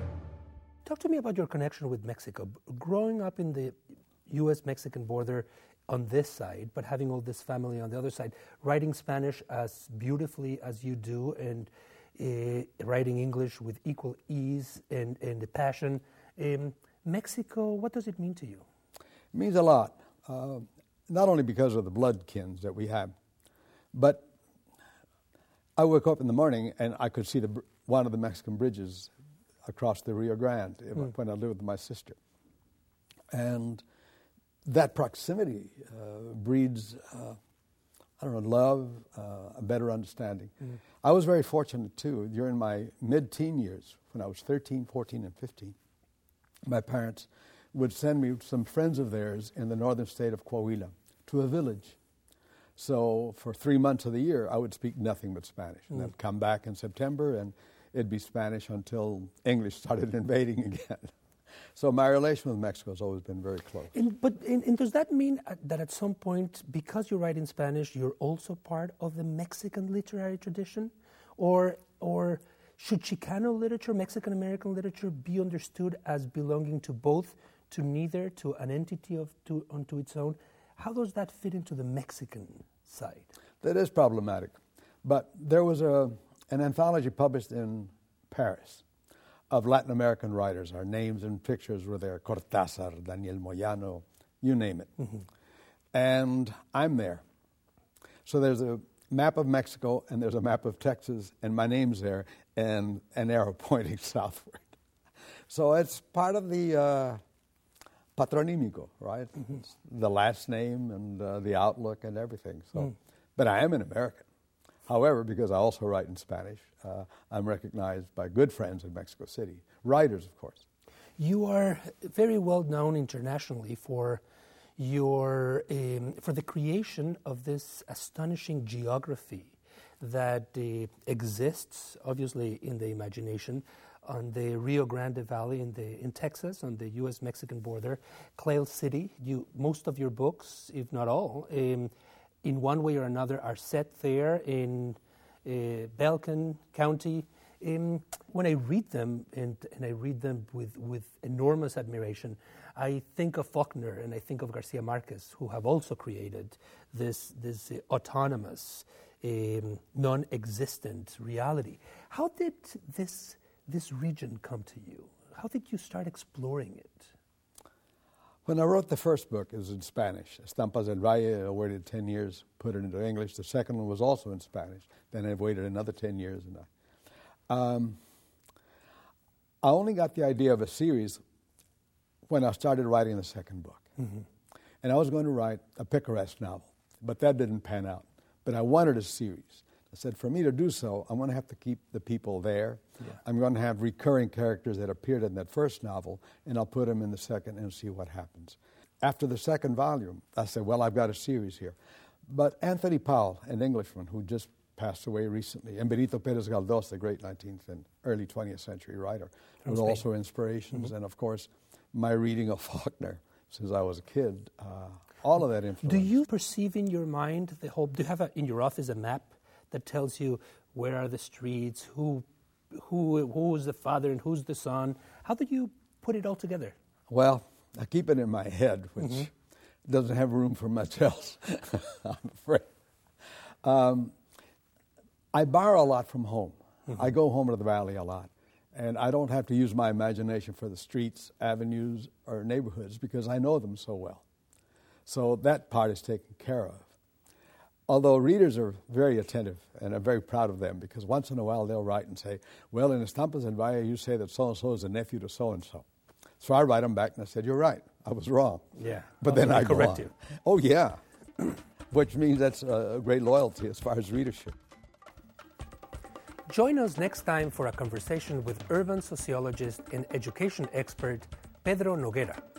Talk to me about your connection with Mexico. Growing up in the US Mexican border on this side, but having all this family on the other side, writing Spanish as beautifully as you do, and uh, writing English with equal ease and, and passion. Um, Mexico, what does it mean to you? It means a lot, uh, not only because of the bloodkins that we have, but I woke up in the morning and I could see the, one of the Mexican bridges across the Rio Grande mm. when I lived with my sister. And that proximity uh, breeds, uh, I don't know, love, uh, a better understanding. Mm. I was very fortunate too. During my mid teen years, when I was 13, 14, and 15, my parents would send me some friends of theirs in the northern state of Coahuila to a village. So for three months of the year, I would speak nothing but Spanish. And mm. then come back in September, and it'd be Spanish until English started invading again. So my relation with Mexico has always been very close. And, but and, and does that mean uh, that at some point, because you write in Spanish, you're also part of the Mexican literary tradition, or or should Chicano literature, Mexican American literature, be understood as belonging to both, to neither, to an entity of to unto its own? How does that fit into the Mexican side? That is problematic, but there was a an anthology published in Paris of Latin American writers. Our names and pictures were there Cortázar, Daniel Moyano, you name it. Mm-hmm. And I'm there. So there's a map of Mexico and there's a map of Texas, and my name's there, and an arrow pointing southward. So it's part of the uh, patronímico, right? Mm-hmm. The last name and uh, the outlook and everything. So, mm. But I am an American. However, because I also write in Spanish, uh, I'm recognized by good friends in Mexico City, writers, of course. You are very well known internationally for your um, for the creation of this astonishing geography that uh, exists, obviously, in the imagination on the Rio Grande Valley in the in Texas, on the U.S.-Mexican border, Klail City. You most of your books, if not all. Um, in one way or another, are set there in uh, Belken County. Um, when I read them, and, and I read them with, with enormous admiration, I think of Faulkner and I think of Garcia Marquez, who have also created this, this uh, autonomous, um, non existent reality. How did this, this region come to you? How did you start exploring it? When I wrote the first book, it was in Spanish. Estampas del Valle, I waited 10 years, put it into English. The second one was also in Spanish. Then I waited another 10 years. And I, um, I only got the idea of a series when I started writing the second book. Mm-hmm. And I was going to write a picaresque novel, but that didn't pan out. But I wanted a series. I said, for me to do so, I'm going to have to keep the people there. Yeah. I'm going to have recurring characters that appeared in that first novel, and I'll put them in the second and see what happens. After the second volume, I said, well, I've got a series here. But Anthony Powell, an Englishman who just passed away recently, and Benito Perez Galdós, the great 19th and early 20th century writer, was also inspirations. Mm-hmm. And of course, my reading of Faulkner since I was a kid, uh, all of that influence. Do you perceive in your mind the whole, do you have a, in your office a map that tells you where are the streets, who, who, who's the father and who's the son. How did you put it all together? Well, I keep it in my head, which mm-hmm. doesn't have room for much else, I'm afraid. Um, I borrow a lot from home. Mm-hmm. I go home to the valley a lot. And I don't have to use my imagination for the streets, avenues, or neighborhoods because I know them so well. So that part is taken care of. Although readers are very attentive and I'm very proud of them because once in a while they'll write and say, Well, in Estampas del Valle, you say that so and so is a nephew to so and so. So I write them back and I said, You're right, I was wrong. Yeah. But then I correct you. Oh, yeah. Which means that's a great loyalty as far as readership. Join us next time for a conversation with urban sociologist and education expert Pedro Noguera.